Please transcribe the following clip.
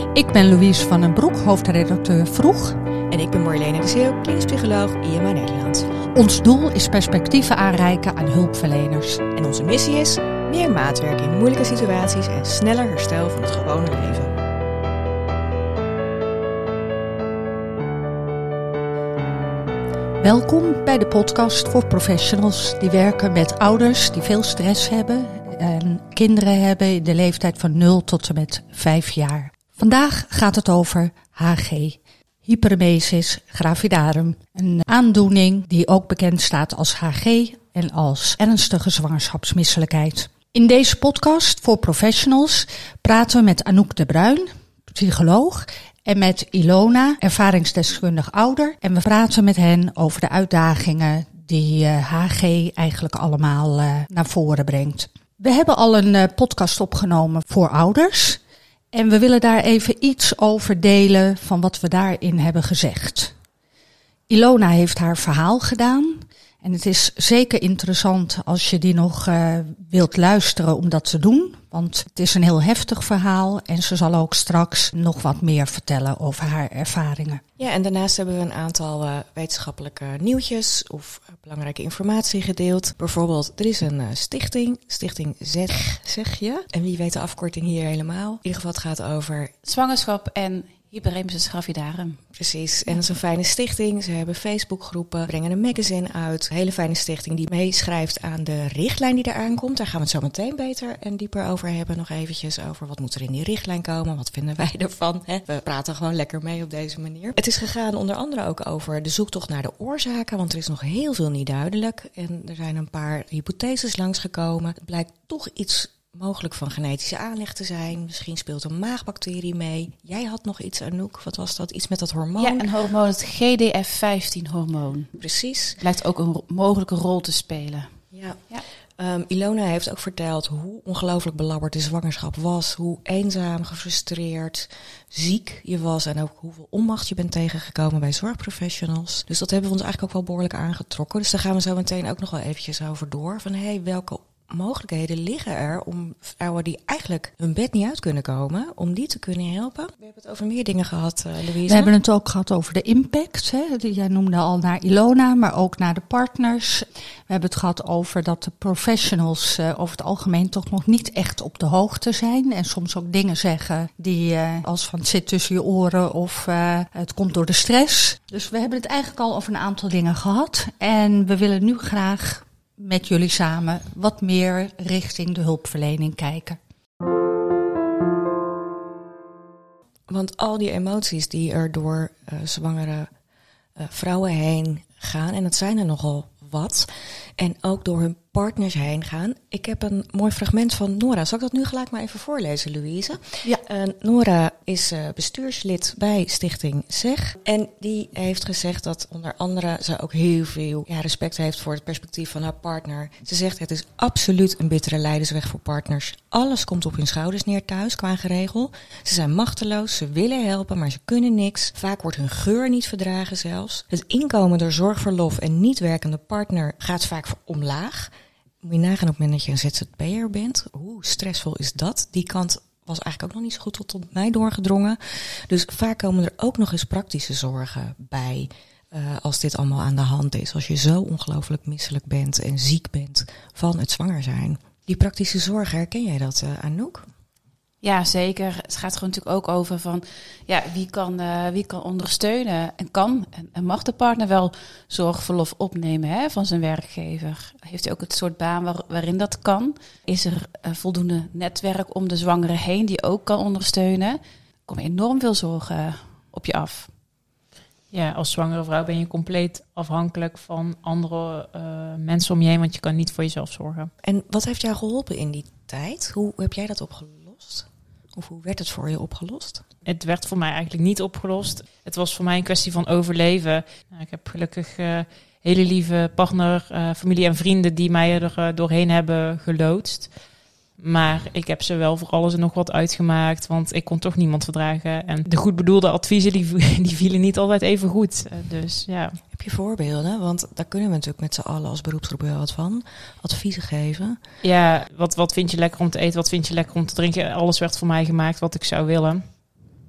Ik ben Louise van den Broek, hoofdredacteur Vroeg. En ik ben Marlene de Zeeuw, klinisch psycholoog IMA Nederland. Ons doel is perspectieven aanreiken aan hulpverleners. En onze missie is meer maatwerk in moeilijke situaties en sneller herstel van het gewone leven. Welkom bij de podcast voor professionals die werken met ouders die veel stress hebben en kinderen hebben in de leeftijd van 0 tot en met 5 jaar. Vandaag gaat het over HG, hyperemesis gravidarum, een aandoening die ook bekend staat als HG en als ernstige zwangerschapsmisselijkheid. In deze podcast voor professionals praten we met Anouk de Bruin, psycholoog, en met Ilona, ervaringsdeskundig ouder. En we praten met hen over de uitdagingen die HG eh, eigenlijk allemaal uh, naar voren brengt. We hebben al een uh, podcast opgenomen voor ouders. En we willen daar even iets over delen van wat we daarin hebben gezegd. Ilona heeft haar verhaal gedaan. En het is zeker interessant als je die nog uh, wilt luisteren om dat te doen. Want het is een heel heftig verhaal en ze zal ook straks nog wat meer vertellen over haar ervaringen. Ja, en daarnaast hebben we een aantal uh, wetenschappelijke nieuwtjes of uh, belangrijke informatie gedeeld. Bijvoorbeeld, er is een stichting, Stichting ZEG, zeg je. En wie weet de afkorting hier helemaal. In ieder geval, het gaat over zwangerschap en Hyperemesis gravidarum. Precies. En dat is een fijne stichting. Ze hebben Facebookgroepen, brengen een magazine uit. Hele fijne stichting die meeschrijft aan de richtlijn die eraan komt. Daar gaan we het zo meteen beter en dieper over hebben. Nog eventjes over wat moet er in die richtlijn komen. Wat vinden wij ervan? Hè? We praten gewoon lekker mee op deze manier. Het is gegaan onder andere ook over de zoektocht naar de oorzaken. Want er is nog heel veel niet duidelijk. En er zijn een paar hypotheses langsgekomen. Het blijkt toch iets mogelijk van genetische aanleg te zijn. Misschien speelt een maagbacterie mee. Jij had nog iets, Anouk. Wat was dat? Iets met dat hormoon? Ja, een hormoon, het GDF-15-hormoon. Precies. Blijkt ook een mogelijke rol te spelen. Ja. ja. Um, Ilona heeft ook verteld hoe ongelooflijk belabberd de zwangerschap was. Hoe eenzaam, gefrustreerd, ziek je was. En ook hoeveel onmacht je bent tegengekomen bij zorgprofessionals. Dus dat hebben we ons eigenlijk ook wel behoorlijk aangetrokken. Dus daar gaan we zo meteen ook nog wel eventjes over door. Van hé, hey, welke mogelijkheden liggen er om vrouwen die eigenlijk hun bed niet uit kunnen komen, om die te kunnen helpen? We hebben het over meer dingen gehad, uh, Louise. We hebben het ook gehad over de impact. Hè? Jij noemde al naar Ilona, maar ook naar de partners. We hebben het gehad over dat de professionals uh, over het algemeen toch nog niet echt op de hoogte zijn. En soms ook dingen zeggen die uh, als van het zit tussen je oren of het komt door de stress. Dus we hebben het eigenlijk al over een aantal dingen gehad. En we willen nu graag met jullie samen wat meer richting de hulpverlening kijken. Want al die emoties die er door uh, zwangere uh, vrouwen heen gaan, en dat zijn er nogal wat, en ook door hun partners heen gaan. Ik heb een mooi fragment van Nora. Zal ik dat nu gelijk maar even voorlezen, Louise? Ja. Uh, Nora is uh, bestuurslid bij Stichting ZEG. En die heeft gezegd dat onder andere ze ook heel veel ja, respect heeft voor het perspectief van haar partner. Ze zegt het is absoluut een bittere leidersweg voor partners. Alles komt op hun schouders neer thuis qua geregel. Ze zijn machteloos, ze willen helpen, maar ze kunnen niks. Vaak wordt hun geur niet verdragen zelfs. Het inkomen door zorgverlof en niet werkende partner gaat vaak omlaag. Moet je nagaan op het moment dat je een ZZP'er bent. Hoe stressvol is dat? Die kant was eigenlijk ook nog niet zo goed tot, tot mij doorgedrongen. Dus vaak komen er ook nog eens praktische zorgen bij. Uh, als dit allemaal aan de hand is. Als je zo ongelooflijk misselijk bent en ziek bent van het zwanger zijn. Die praktische zorgen, herken jij dat, uh, Anouk? Ja, zeker. Het gaat gewoon natuurlijk ook over van ja, wie kan, uh, wie kan ondersteunen en kan en, en, mag de partner wel zorgverlof opnemen hè, van zijn werkgever. Heeft hij ook het soort baan waar, waarin dat kan? Is er uh, voldoende netwerk om de zwangere heen die ook kan ondersteunen? Er komen enorm veel zorgen op je af. Ja, als zwangere vrouw ben je compleet afhankelijk van andere uh, mensen om je heen, want je kan niet voor jezelf zorgen. En wat heeft jou geholpen in die tijd? Hoe heb jij dat opgelost? Of hoe werd het voor je opgelost? Het werd voor mij eigenlijk niet opgelost. Het was voor mij een kwestie van overleven. Nou, ik heb gelukkig uh, hele lieve partner, uh, familie en vrienden die mij er uh, doorheen hebben geloodst. Maar ik heb ze wel voor alles en nog wat uitgemaakt, want ik kon toch niemand verdragen. En de goed bedoelde adviezen, die, die vielen niet altijd even goed. Eh, Dus ja, Heb je voorbeelden? Want daar kunnen we natuurlijk met z'n allen als beroepsgroep wel wat van. Adviezen geven. ja wat, wat vind je lekker om te eten, wat vind je lekker om te drinken? Alles werd voor mij gemaakt wat ik zou willen.